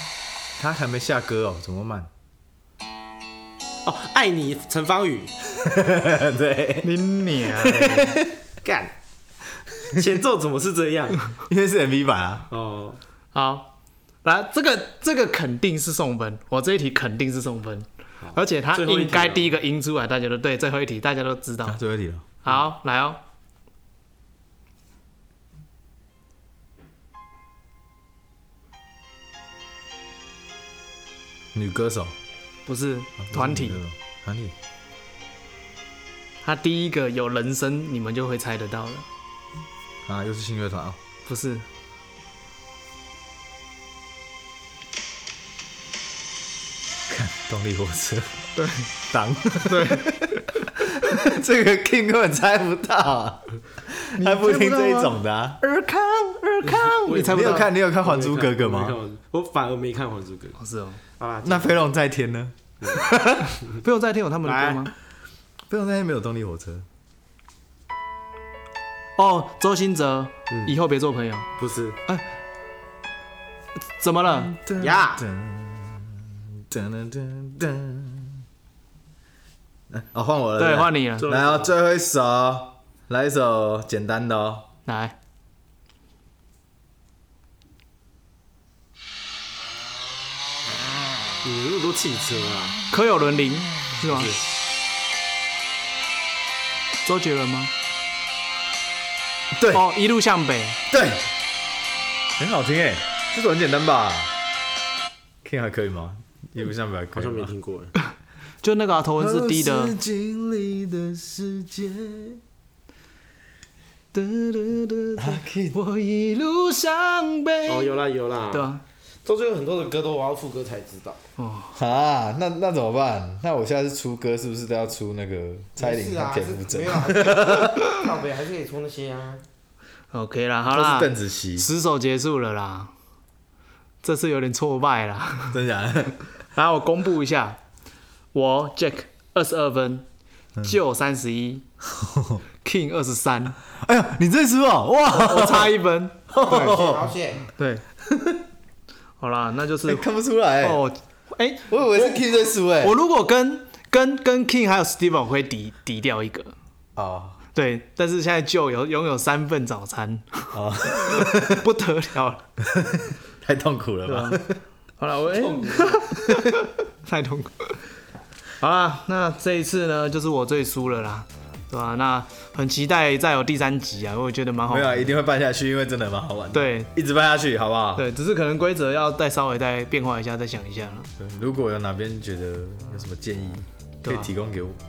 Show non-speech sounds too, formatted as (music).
他还没下歌哦，怎么慢？哦，爱你陈芳宇，对，你娘！干，前奏怎么是这样？因为是 MV 版啊，哦，好，来，这个这个肯定是送分，我这一题肯定是送分，而且他最后一题啊应该了第一个音出来，大家都对，最后一题大家都知道啊，。最后一题了，好，来哦，女歌手，不是团体女，歌手，团体，他第一个有人声，你们就会猜得到了，啊，又是新乐团哦，不是动力火车，对，当，对， (laughs) 这个 King 根本猜不到啊，还不听这一种的啊。尔康，尔康， (laughs) 你猜不你有到，看你有看《还我没珠看格格》？我没看吗？还珠我反而没看《还珠格格不是哦，》啊。那飞龙在天呢？不用再听有他们的歌吗？飞龙在天没有动力火车，哦，周兴哲，以后别做朋嗯友，哎不是嗯怎么了？呀噔噔噔噔。哎哦，换我了。对，不换你了，就来哦，最后一首，来一首简单的哦。来，你那么多汽车啊，柯有伦林是吗？周杰伦吗？对哦，一路向北，对，很好听哎，这首很简单吧？King 还可以吗？也不像白可好以像没吗？听过哎。就那个、啊、头文字 D 的都是。经历的世界。嘟嘟嘟嘟我一路向北。哦，有啦有啦，对，啊，周杰伦很多的歌都我要副歌才知道。啊，那那怎么办？那我下次出歌是不是都要出那个蔡依是林啊，和田馥甄？没有啊，靠北还是可以冲那些啊。 OK 啦，好都是啦，邓紫棋，十首结束了啦，这次有点挫败啦。啊真假的？然后我公布一下，我 Jack 二十二分，嗯就三 (laughs) 十一，King 二十三，哎呀，你认识哦，哇！我差一分。好险，对，好啦，那就是、哎看不出来、哦，哎、我以为是 King 在输哎、我如果跟跟跟 King 还有 Steven 我会抵抵掉一个，哦对，但是现在就有拥有三份早餐，哦， (laughs) 不得了了。太痛苦了吧？啊好了，我、哎 (laughs) 太痛苦。好啦，那这一次呢，就是我最输了啦，对吧、那很期待再有第三集啊，我觉得蛮好没有、啊，玩。一定会办下去，因为真的蛮好玩的。，对一直办下去，好不好？对，只是可能规则要再稍微再变化一下，再想一下了，对，如果有哪边觉得有什么建议，可对以啊提供给我，